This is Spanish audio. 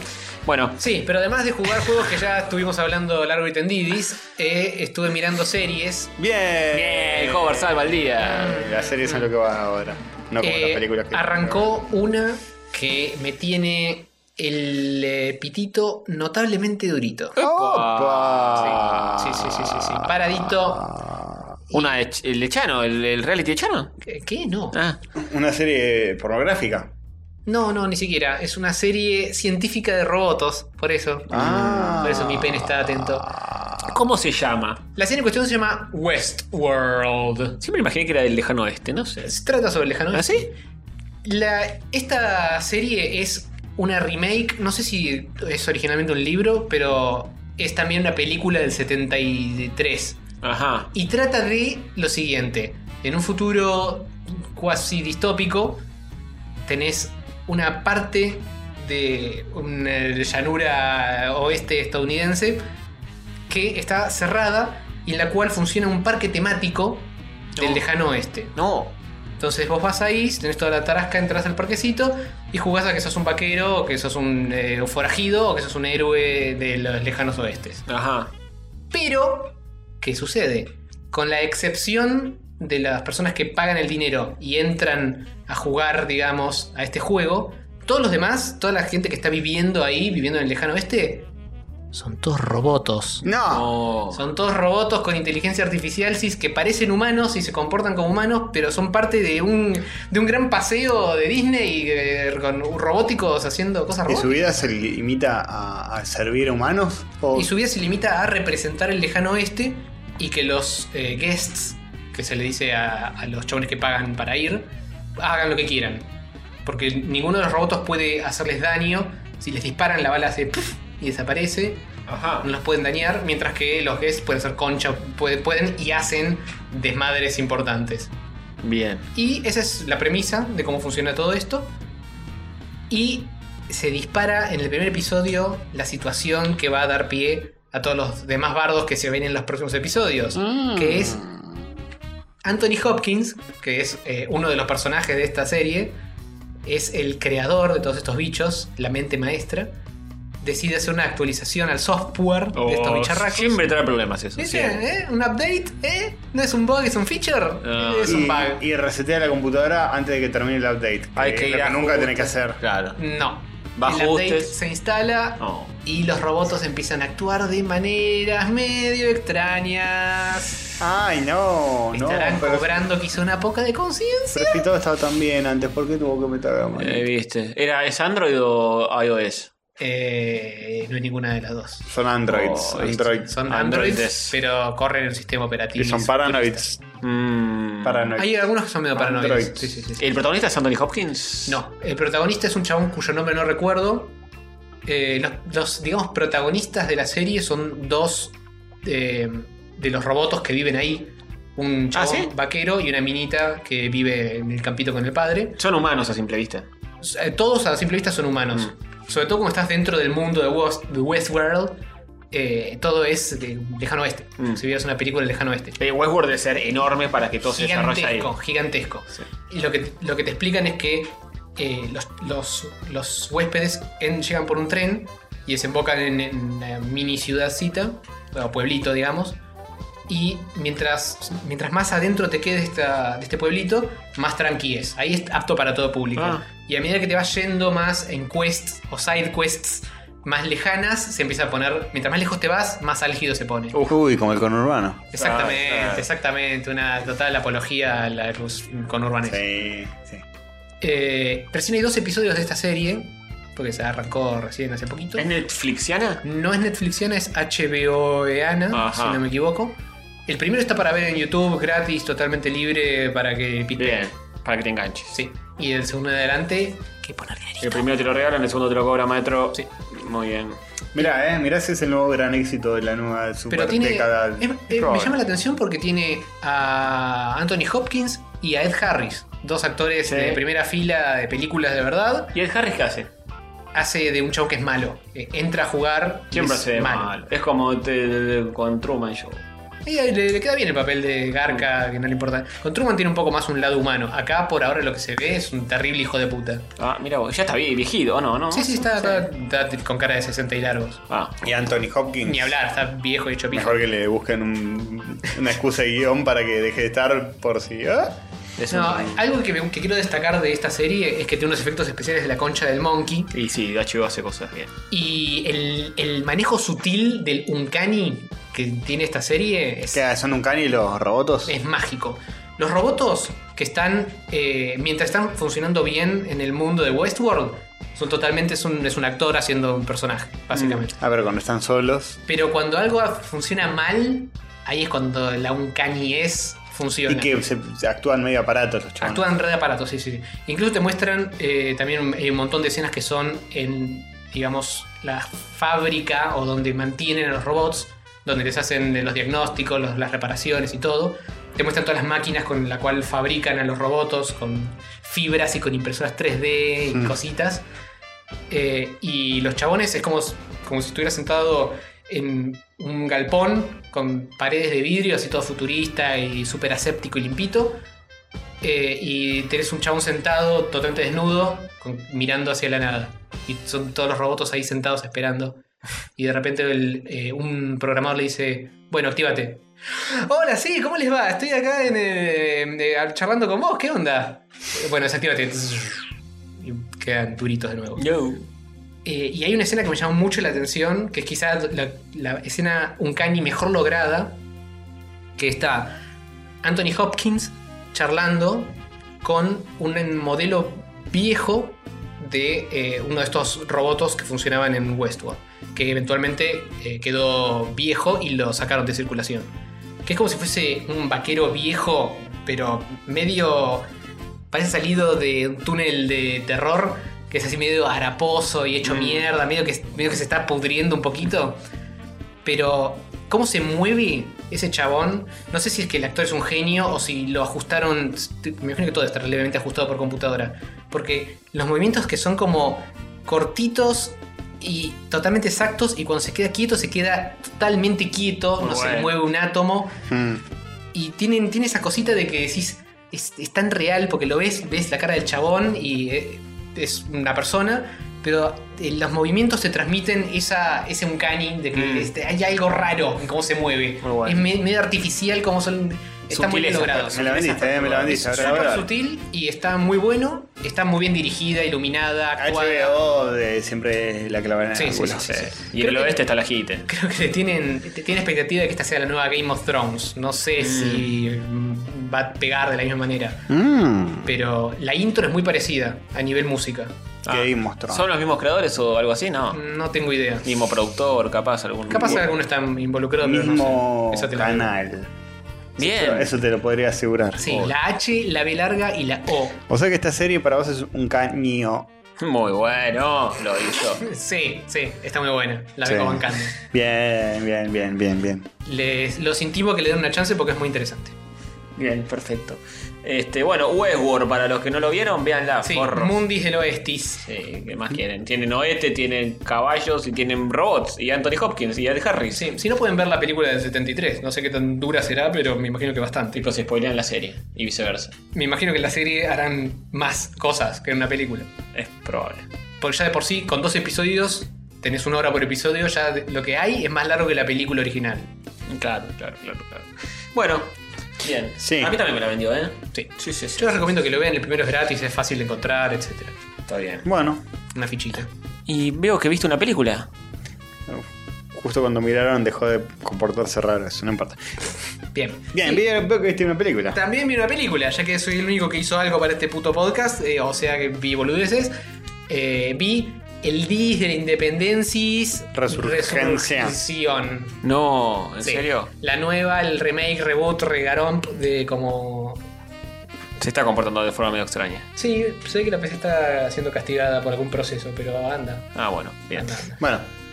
Bueno, Sí, pero además de jugar juegos que ya estuvimos hablando largo y tendidis, eh, estuve mirando series. Bien. bien, Hover, salva el día. Eh, La serie es a lo que va ahora. No como Eh, las películas que. arrancó una que me tiene el eh, pitito notablemente durito. ¡Opa! Sí, sí, sí, sí, sí. Paradito. Una de Ch- el de Chano, el, el reality de Chano. ¿Qué? No. Ah, Una serie pornográfica. No, no, ni siquiera. Es una serie científica de robots, por eso. Ah. Por eso mi pen está atento. ¿Cómo se llama? La serie en cuestión se llama Westworld. Siempre imaginé que era del lejano oeste, no sé. Se trata sobre el lejano. ¿Ah, sí? La, esta serie es una remake, no sé si es originalmente un libro, pero es también una película del 73. Ajá. Y trata de lo siguiente, en un futuro cuasi distópico, tenés una parte de una llanura oeste estadounidense que está cerrada y en la cual funciona un parque temático del No. lejano oeste. No. Entonces vos vas ahí, tenés toda la tarasca, entras al parquecito y jugás a que sos un vaquero, o que sos un eh, forajido, o que sos un héroe de los lejanos oestes. Ajá. Pero, ¿qué sucede? Con la excepción de las personas que pagan el dinero y entran a jugar, digamos, a este juego, todos los demás, toda la gente que está viviendo ahí, viviendo en el lejano oeste, son todos robotos. No. No. Ah. Son todos robots con inteligencia artificial sí, que parecen humanos y se comportan como humanos, pero son parte de un, de un gran paseo de Disney eh, con robóticos haciendo cosas ¿Y su robóticas. vida se limita a, a servir a humanos? ¿O Y su vida se limita a representar el lejano oeste y que los eh, guests, que se le dice a, a los chabones que pagan para ir, hagan lo que quieran. Porque ninguno de los robots puede hacerles daño. Si les disparan, la bala hace puff y desaparece. Ajá. no los pueden dañar, mientras que los guests pueden ser concha, puede- pueden y hacen desmadres importantes. Bien. Y esa es la premisa de cómo funciona todo esto. Y se dispara en el primer episodio la situación que va a dar pie a todos los demás bardos que se ven en los próximos episodios. Que es Anthony Hopkins, que es eh, uno de los personajes de esta serie, es el creador de todos estos bichos, la mente maestra. Decide hacer una actualización al software de estos Oh, bicharracos. Siempre trae problemas eso. Dice, siempre. ¿eh? ¿Un update? ¿Eh? ¿No es un bug? ¿Es un feature? Ah. es un bug. y, y resetea la computadora antes de que termine el update. Hay que es ir lo a nunca tenés que ajustes. hacer. Claro. Oh. No. Va el ajustes. update se instala No. y los robots empiezan a actuar de maneras medio extrañas. Ay, no, no. Estarán Pero, cobrando quizá una poca de conciencia. pero si todo estaba tan bien antes, ¿por qué tuvo que meter la mano? Eh, viste. ¿Era, ¿Es Android o iOS? Eh, no es ninguna de las dos. Son androids. Oh, androids. Son Androides. androids, pero corren el sistema operativo. Y son paranoids. Mm. Paranoids. Hay algunos que son medio paranoides. Androids. Sí, sí, sí, sí. ¿El protagonista es Anthony Hopkins? No, el protagonista es un chabón cuyo nombre no recuerdo. Eh, los, los, digamos, protagonistas de la serie son dos eh, de los robotos que viven ahí. Un ¿Ah, chabón sí? vaquero y una minita que vive en el campito con el padre. Son humanos a simple vista. Eh, Todos a simple vista son humanos. Mm. Sobre todo como estás dentro del mundo de, West- de Westworld, eh, todo es de lejano oeste. Mm. Si vieras una película del lejano oeste Eh, Westworld debe ser enorme para que todo se desarrolle ahí. gigantesco, gigantesco. Y lo que, lo que te explican es que eh, los, los- los huéspedes en- llegan por un tren y desembocan en, en una mini ciudadcita, o pueblito, digamos. Y mientras, mientras más adentro te quedes de esta- de este pueblito, más tranqui es. Ahí es apto para todo público. Ah. Y a medida que te vas yendo más en quests o side quests más lejanas, se empieza a poner. Mientras más lejos te vas, más álgido se pone. Uy, como el conurbano. Exactamente, Ah, claro. exactamente. Una total apología a la con Eh, Sí, sí. recién hay dos episodios de esta serie, porque se arrancó recién hace poquito. ¿Es Netflixiana? No es Netflixiana, es HBOeana, Ajá. si no me equivoco. El primero está para ver en YouTube, gratis, totalmente libre, para que pique. Bien, para que te enganches. Sí. Y el segundo de adelante, que poner dinerito. El primero te lo regalan, el segundo te lo cobra Maestro. Sí. Muy bien. Mirá, eh, mirá si es el nuevo gran éxito de la nueva super Pero tiene. década. es- es- me Probable. llama la atención porque tiene a Anthony Hopkins y a Ed Harris, dos actores Sí. de primera fila de películas de verdad. ¿Y el Harris qué hace? hace de un chavo que es malo. Eh, Entra a jugar. y Siempre es hace de malo. Es como te- con Truman Show. Y ahí le, le queda bien el papel de Garca, que no le importa. Con Truman tiene un poco más un lado humano. Acá, por ahora, lo que se ve es un terrible hijo de puta. Ah, mira vos, ya está vie- viejito, ¿o no? no? Sí, sí, está, está- está con cara de 60 y largos. Ah, Y Anthony Hopkins. Ni hablar, está viejo y hecho pijo. Mejor que le busquen un- una excusa de guión para que deje de estar por si. ¿Ah? es No, eh. un- algo que, me- que quiero destacar de esta serie es que tiene unos efectos especiales de la concha del monkey Y sí, HBO hace cosas bien. y el, el manejo sutil del uncanny que tiene esta serie es, ¿Qué, ¿Son un cani los robotos? es mágico. Los robots que están, eh, mientras están funcionando bien en el mundo de Westworld, son totalmente, es un, es un actor haciendo un personaje, básicamente. A ver, Ah, cuando están solos. Pero cuando algo funciona mal, ahí es cuando la uncanny es funciona. Y que se, se actúan medio aparatos los chavales. Actúan re de aparatos, sí, sí. Incluso te muestran eh, también un, hay un montón de escenas que son en, digamos, la fábrica o donde mantienen a los robots, donde les hacen eh, los diagnósticos, los- las reparaciones y todo. Te muestran todas las máquinas con la cual fabrican a los robots, con fibras y con impresoras 3D Mm. y cositas. Eh, y los chabones es como, como si estuviera sentado en un galpón con paredes de vidrio, así todo futurista y súper aséptico y limpito. Eh, y tenés un chabón sentado, totalmente desnudo, con- mirando hacia la nada. Y son todos los robots ahí sentados esperando. Y de repente el, eh, un programador le dice, bueno, actívate. Hola, sí, ¿cómo les va? Estoy acá en, eh, eh, charlando con vos, ¿qué onda? Eh, Bueno, desactívate. Y quedan duritos de nuevo. Yo. Eh, y hay una escena que me llama mucho la atención, que es quizás la, la escena Uncanny mejor lograda, que está Anthony Hopkins charlando con un modelo viejo de eh, uno de estos robots que funcionaban en Westworld, que eventualmente eh, quedó viejo y lo sacaron de circulación. Que es como si fuese un vaquero viejo, pero medio parece salido de un túnel de terror que es así medio haraposo y hecho mierda, medio que, medio que se está pudriendo un poquito. Pero cómo se mueve ese chabón, no sé si es que el actor es un genio o si lo ajustaron, me imagino que todo está levemente ajustado por computadora, porque los movimientos que son como cortitos y totalmente exactos y cuando se queda quieto se queda totalmente quieto, Muy no se bueno. mueve un átomo Mm. y tienen, tiene esa cosita de que decís, es, es tan real porque lo ves, ves la cara del chabón y eh, es una persona, pero eh, los movimientos te transmiten esa, ese uncanny de que Mm. este, hay algo raro en cómo se mueve. Muy bueno. Es me- medio artificial como son... Está muy bien Sutileza, logrado. Me la vendiste, eh, me la vendiste. Es Ahora, súper ahora. sutil y está muy bueno. Está muy bien dirigida, iluminada, actuada. HBO de siempre la clavan en Sí, el sí, culo. sí, sí, Y en Creo el que- oeste está la jite. Creo que te tienen, te tienen expectativa de que esta sea la nueva Game of Thrones. No sé si mm, va a pegar de la misma manera. Mm. Pero la intro es muy parecida a nivel música. Que Ah, ahí mostró. Ah. ¿Son los mismos creadores o algo así? No. No tengo idea. Mismo productor, capaz, algún. Mm. Capaz alguno está involucrado, pero no Mismo sé. Esa te la digo. canal. Pero Bien. Eso te lo podría asegurar. Sí, la H, la B larga y la O. O sea que esta serie para vos es un caño. Muy bueno, lo hizo. Sí, sí, está muy buena. La Sí. vengo bancando. Bien, bien, bien, bien, bien. Les, los intimo que le den una chance porque es muy interesante. Bien, perfecto. Este, bueno, Westworld, para los que no lo vieron, véanla, Sí, forros. Mundis del Oestis. Sí, ¿qué más quieren? Tienen oeste, tienen caballos y tienen robots. Y Anthony Hopkins y Ed Harris. Sí, si no pueden ver la película del 73, no sé qué tan dura será, pero me imagino que bastante. Tipo, se spoilean la serie y viceversa. Me imagino que en la serie harán más cosas que en una película. Es probable. Porque ya de por sí, con dos episodios, tenés una hora por episodio, ya de- lo que hay es más largo que la película original. Claro, claro, claro, claro. Bueno, bien. Sí. A mí también me la vendió, ¿eh? Sí. Sí, sí, sí. Yo les recomiendo que lo vean, el primero es gratis, es fácil de encontrar, etcétera. Está bien. Bueno, Una fichita. Y veo que viste una película. justo cuando miraron dejó de comportarse raro, eso no importa. Bien. Bien, bien, veo que viste una película. También vi una película, ya que soy el único que hizo algo para este puto podcast, eh, o sea que vi boludeces. Eh, vi El Día de la Independencia. Resurgencia. Resurrección. No, ¿en Sí. serio? La nueva, el remake, reboot, regarón de como. Se está comportando de forma medio extraña. Sí, sé que la PC está siendo castigada por algún proceso, pero anda. Ah, bueno, bien. anda, anda. Bueno,